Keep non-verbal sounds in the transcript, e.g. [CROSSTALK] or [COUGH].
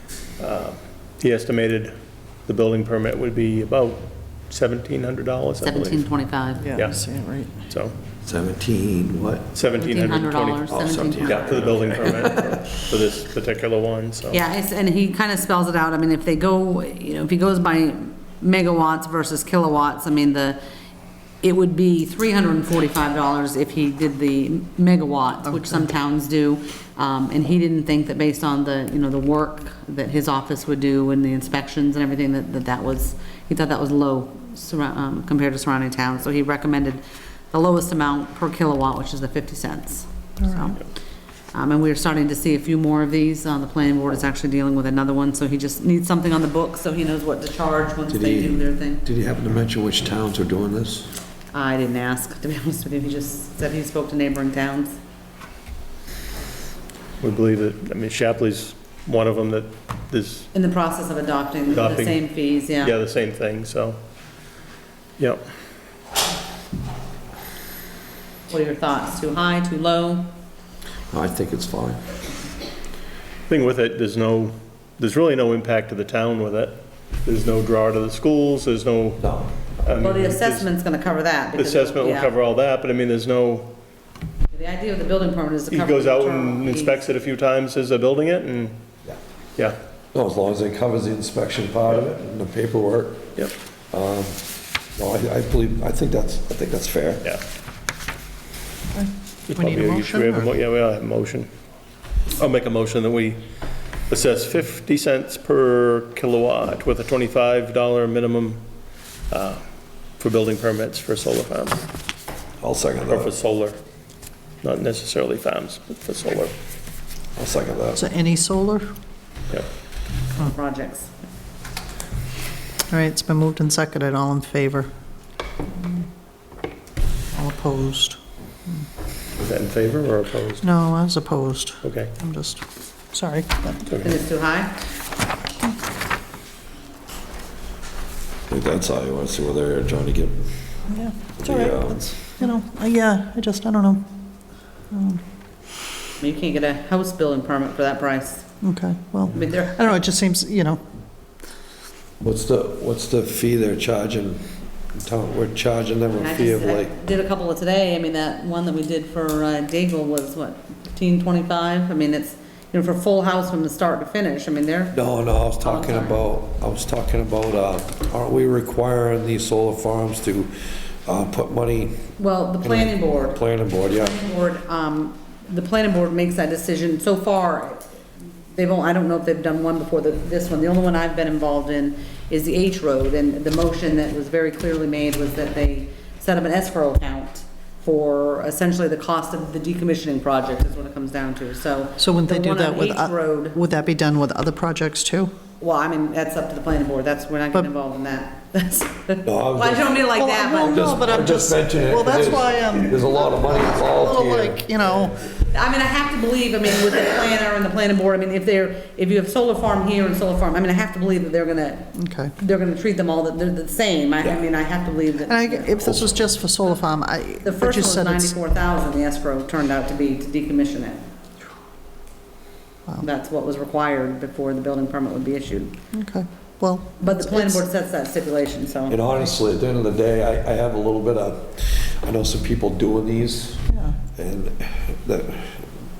uh, he estimated the building permit would be about $1,700, I believe. 1725. Yeah. Yeah, I see it right. So 17, what? $1,720. $1,720. Oh, 17. Yeah, for the building permit, for this particular one, so. Yeah, it's- and he kind of spells it out. I mean, if they go, you know, if he goes by megawatts versus kilowatts, I mean, the, it would be $345 if he did the megawatts, which some towns do. Um, And he didn't think that based on the, you know, the work that his office would do and the inspections and everything, that that that was, he thought that was low surra- um, compared to surrounding towns. So he recommended the lowest amount per kilowatt, which is the 50 cents. So, um, And we're starting to see a few more of these. Uh, The planning board is actually dealing with another one, so he just needs something on the book so he knows what to charge once Did they he, do their thing. did he happen to mention which towns are doing this? I didn't ask, to be [LAUGHS] honest with you. He just said he spoke to neighboring towns. We believe that, I mean, Shapley's one of them that is, In the process of adopting the Adopting. same fees, yeah, yeah. the same thing, so. Yep. What are your thoughts? Too high, too low? I think it's fine. Thing with it, there's no, there's really no impact to the town with it. There's no draw to the schools, there's no. No. I mean, Well, the there's- assessment's gonna cover that. the because- Mm-hmm. Assessment will yeah. cover all that, but I mean, there's no, The idea of the building permit is to he cover. goes the out internal and fees. inspects it a few times as they're building it and, Yeah. yeah, No, as long as it covers the inspection part of it and the paperwork. yep, No, I, I believe, I think that's, I think that's fair. yeah. We need a Probably motion, we have a or- mo- Yeah, we all have a motion. I'll make a motion that we assess 50 cents per kilowatt with a $25 minimum uh, for building permits for solar farms, I'll second or for that. solar, not necessarily farms, but for solar. I'll second that. So any solar? All Yep. Projects. right, it's been moved and seconded, all in favor? All opposed? Is that in favor or opposed? No, I was opposed, Okay. I'm just, sorry. And it's too high? I think that's how you want to see whether they're trying to get Yeah, it's all the, right, uh, It's, you know, I- yeah, I just, I don't know, I mean, You can't get a house building permit for that price. okay, well, I mean, I they're, don't know, it just seems, you know, what's the, what's the fee they're charging? in town? We're charging them And a I fee just, of I like, did a couple of today, I mean, that one that we did for uh, Daigle was, what, fifteen twenty-five? I mean, it's, you know, for full house from the start to finish, I mean, they're, no, no, I was talking Oh, sorry. about, I was talking about, uh, aren't we requiring these solar farms to, uh, put money well, the planning board, Planning board, yeah. planning board, um, the planning board makes that decision. So far, they've, all- I don't know if they've done one before the- this one. The only one I've been involved in is the H Road, and the motion that was very clearly made was that they set up an escrow account for essentially the cost of the decommissioning project is what it comes down to, so. so wouldn't they the do one on that with, H Road o- would that be done with other projects too? Well, I mean, that's up to the planning board, that's, we're not But- getting involved in that. [LAUGHS] That's- was Well, I just- don't mean it like Well, that, well, but, No, but I'm I just just- mentioned it. well, that's There's- why um, I'm- There's a lot of money A little involved here. like, you know, I mean, I have to believe, I mean, with the planner and the planning board, I mean, if they're, if you have solar farm here and solar farm, I mean, I have to believe that they're gonna, okay. they're gonna treat them all, that they're the same, I, I mean, I have to believe And I, that. if this was just for solar farm, I, The but first you one was said it's, ninety-four thousand, the escrow turned out to be to decommission it. That's what was required before the building permit would be issued, okay, well. but the planning it's- board sets that stipulation, so. And honestly, at the end of the day, I, I have a little bit of, I know some people doing these, yeah. and that,